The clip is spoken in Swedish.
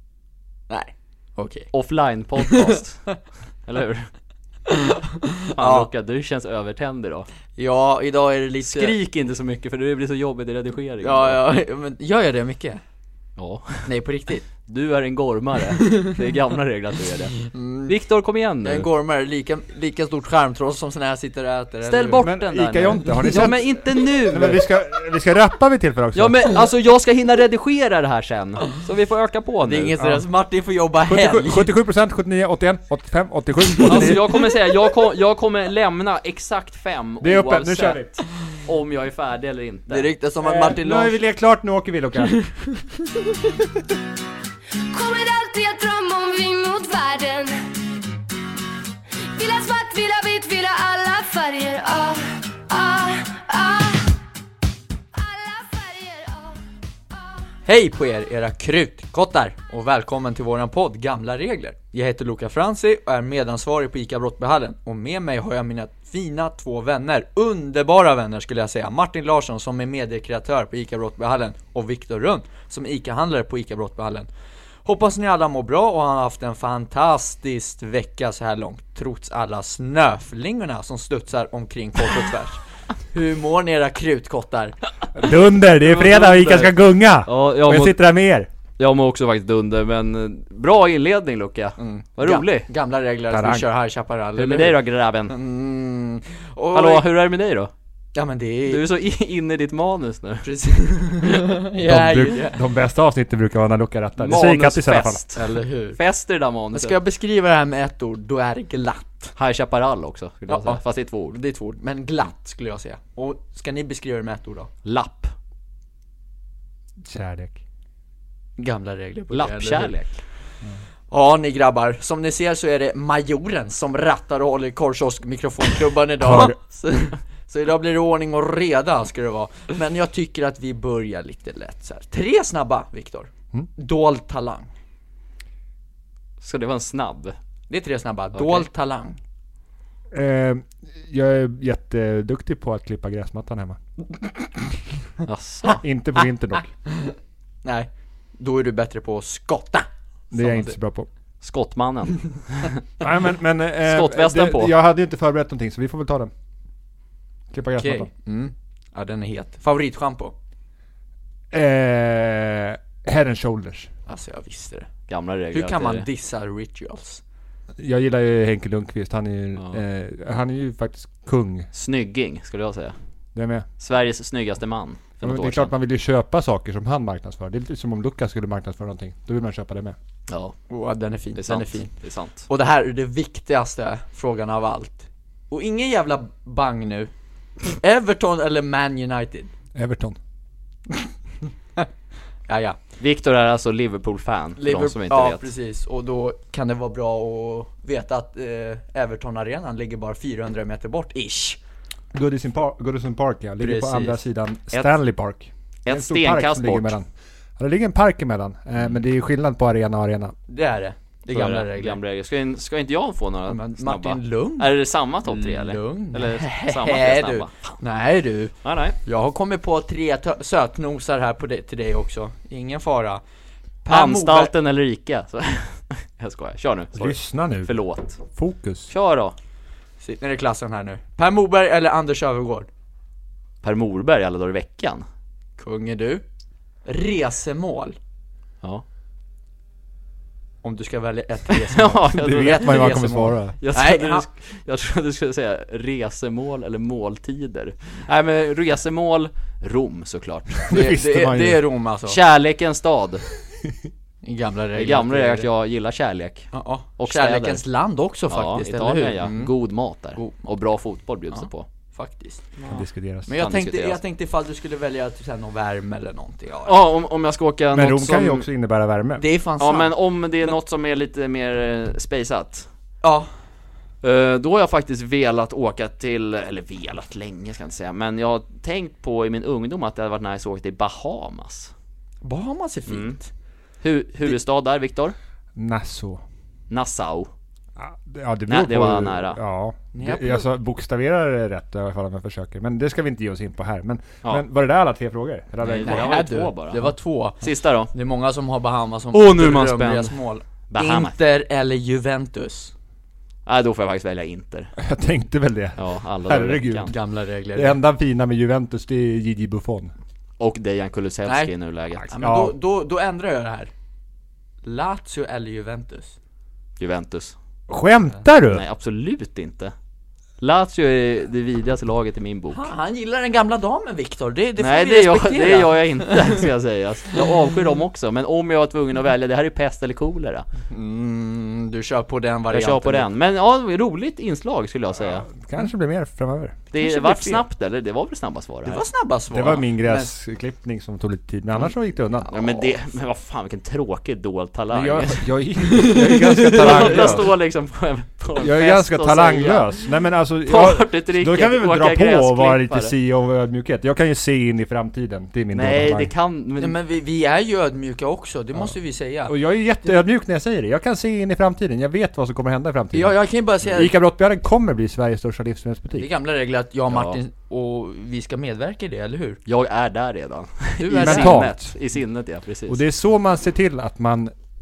Nej, okej. Offline podcast Eller hur? Fan Ja. Rocka, du känns övertänd idag Ja, idag är det lite... Skrik inte så mycket för det blir så jobbigt i redigeringen Ja, ja, men gör jag det mycket? Ja. Nej, på riktigt. Du är en gormare, det är gamla regler att du är det Mm, Viktor kom igen jag är nu en gormare, lika, lika stort skärmtross som sån här sitter och äter eller Ställ hur? bort Men den där Ica Jonte, har ni Ja sett- men inte nu! Nej, men vi ska, vi ska rappa vid tillfälle också. Ja men alltså jag ska hinna redigera det här sen, så vi får öka på nu Det är ingen stress, Martin får jobba 77, helg 77 procent, 79, 81, 85, 87, 89. Alltså jag kommer säga, jag, kom, jag kommer lämna exakt fem det är uppe, nu oavsett kör vi. om jag är färdig eller inte Det ryktas om att Martin Eh, nu har Lars... vi lekt klart, nu åker vi Luka. Kommer alltid att drömma om vi mot världen Vill ha svart, vill ha vitt, vill ha alla färger ah, ah, ah. Alla färger ah, ah. Hej på er era krutkottar och välkommen till våran podd Gamla Regler. Jag heter Luca Franzi och är medansvarig på ICA Brottbyhallen och med mig har jag mina fina två vänner, underbara vänner skulle jag säga. Martin Larsson som är mediekreatör på ICA Brottbyhallen och Viktor Rönn som är ICA-handlare på ICA Brottbyhallen. Hoppas ni alla mår bra och har haft en fantastisk vecka så här långt trots alla snöflingorna som studsar omkring kors och tvärs. Hur mår ni era krutkottar? Dunder, det är fredag och Ica ska gunga! Ja, Och jag, jag må, sitter här med er. jag mår också faktiskt dunder, men eh, bra inledning Luca. Mm. Vad Ga- rolig. Gamla regler att vi Tarang. kör High Chaparral, Hur är det eller med dig hur? då grabben? Mm. Oj. Hallå, hur är det med dig då? Ja men det är Du är så i- inne i ditt manus nu. precis... jag är De, ju bruk, det. de bästa avsnitten brukar vara när Luka rattar. Det säger Kattis i alla fall. Eller hur? Fest i det där Men manuset. ska jag beskriva det här med ett ord, då är det glatt. High Chaparral också, skulle jag Ja, säga. ja. Fast det är två ord. Det är två ord, men glatt skulle jag säga. Och ska ni beskriva det med ett ord då? Lapp. Kärlek. Gamla regler på det, eller hur? Lappkärlek. Ja ni grabbar, som ni ser så är det majoren som rattar och håller i korvkiosk-mikrofonklubban idag Har- så, så idag blir det ordning och reda ska det vara Men jag tycker att vi börjar lite lätt så här. Tre snabba, Viktor Dold talang Så det var en snabb. Det är tre snabba, dold talang Eh, jag är jätteduktig på att klippa gräsmattan hemma. Jaså? Inte på vintern dock. ah, Nej, då är du bättre på att skotta Det är jag inte så bra på. Skottmannen. Nej men, men eh, Skottvästen det, på. Jag hade ju inte förberett någonting så vi får väl ta den. Klippa Okej, gräsmattan. mm. ja den är het Favoritschampo? Eh, head and shoulders. Alltså jag visste det Gamla regler. Hur kan att det man är- dissa rituals? Jag gillar ju Henke Lundqvist, han är ju, Ja. eh, han är ju faktiskt kung. Snygging, skulle jag säga. Det är med. Sveriges snyggaste man. För Men något det är år klart sedan. man vill ju köpa saker som han marknadsför. Det är lite som om Lukas skulle marknadsföra någonting. Då vill man köpa det med. Ja, Åh, den är fin, det är den är sant. fin Det är sant. Och det här är det viktigaste frågan av allt. Och ingen jävla bang nu. Everton eller Man United? Everton. Ja, ja. Viktor är alltså Liverpool-fan, för de som inte ja, vet. precis. Och då kan det vara bra att veta att eh, Everton-arenan ligger bara 400 meter bort, ish. Goodison Park, Goodison Park ja, ligger Precis. på andra sidan Stanley Park. Det är en Ett stor park som stenkast ligger bort. emellan. Ja, det ligger en park emellan. Eh, men det är ju skillnad på arena och arena. Det är det. Det är För gamla regler. Gamla regler. Ska, in- ska inte jag få några Men snabba? Martin, lugn. Är det samma topp tre eller? Lugn. Eller samma tre Nej du. snabba? Nej du. Nej nej. Jag har kommit på tre tö- sötnosar här på det, till dig också. Ingen fara. Per Moberg- Anstalten eller Ica? Så, jag skojar, kör Alltså, nu. Sorry. Lyssna nu. Förlåt. Fokus. Kör då. Sitter i klassen här nu. Per Moberg eller Anders Övergård? Per Morberg alla dagar i veckan. Kung är du. Resemål. Ja. Om du ska välja ett resemål. ja jag, Du trodde, vet vad det är jag kommer som- svara. jag, Nej, trodde du, han- sk- jag trodde du skulle säga resemål eller måltider. Nej men resemål, Rom såklart. det, visste det, man ju. det är Rom alltså. Kärlekens stad. I gamla regler. Det gamla är att jag gillar kärlek. Ja, ja. och Kärlekens städer. land också Ja, faktiskt, eller Italien hur? ja. Mm, God mat där. God. Och bra fotboll bjuds det på. Faktiskt. Det diskuteras. Men jag Kan tänkte, diskuteras. jag tänkte ifall du skulle välja till så här någon värme eller någonting. Ja, Ja, om, om jag ska åka Men något Rom som... kan ju också innebära värme. Det är fan Ja sant. men om det är något som är lite mer eh, spejsat Ja, eh, Då har jag faktiskt velat åka till, eller velat länge ska jag inte säga Men jag har tänkt på i min ungdom att det hade varit nice att åka till Bahamas Mm. Bahamas är fint. Hu- Huvudstad där Viktor? Nassau. Nassau Ja, det- Ja, det Nej, beror det på- var nära. Ja, Neapel. det, alltså bokstaverar det rätt i alla fall om jag försöker. Men det ska vi inte ge oss in på här. Men, Ja. men var det där alla tre frågor? Eller hade Nej, jag det kvar? var ju du, två bara. Det var två. Sista då? Det är många som har Bahamas som Åh, nu är man drömliga spänd. mål. Bahamas. Inter eller Juventus? Nej, då får jag faktiskt välja Inter. Jag tänkte väl det. Ja, alla dagar i Herregud. veckan. Gamla regler. Det enda fina med Juventus, det är Gigi Buffon. Och Dejan Kulusevski Nej. i nuläget. Ja, men Ja. då, då, då ändrar jag det här. Lazio eller Juventus? Juventus. Skämtar du? Nej, absolut inte. Lazio är det vidrigaste laget i min bok. Han, han gillar den gamla damen Viktor, det, det får Nej, vi det gör, respektera. det gör jag inte, ska jag säga. Jag avskyr dem också, men om jag var tvungen att välja, det här är pest eller kolera. Mm, du kör på den Jag varianten. kör på den. Men ja, roligt inslag skulle jag säga. Kanske blir mer framöver. Det kanske vart blir fel. snabbt eller? Det var väl snabba svar Det här? var snabba svar. Det var min gräsklippning som tog lite tid, men annars så gick det undan. Ja, men det, men vad fan vilken tråkig dold talang. Men jag, jag, är- jag är ganska Alla talanglös. står liksom på en, på en Jag är fest ganska och säger, talanglös. Nej men alltså, Ta jag, bort ett riktigt då kan vi väl åka dra på och vara lite gräsklippare. si och ödmjukhet. Jag kan ju se in i framtiden, det är min dåliga Nej, det talang. kan... Men, Nej, men vi, vi är ju ödmjuka också, det måste vi säga. Och jag är jätteödmjuk när jag säger det. Jag kan se in i framtiden, jag vet vad som kommer hända i framtiden. Jag, jag kan ju bara säga Ica Brottbjörnen kommer bli Sveriges största Det är livsmedelsbutik. gamla regler att jag och Martin och vi ska medverka i det, eller hur? Jag är där redan. Du I är där. Mentalt. sinnet. I sinnet, ja precis. Och det är så man ser till att man eh,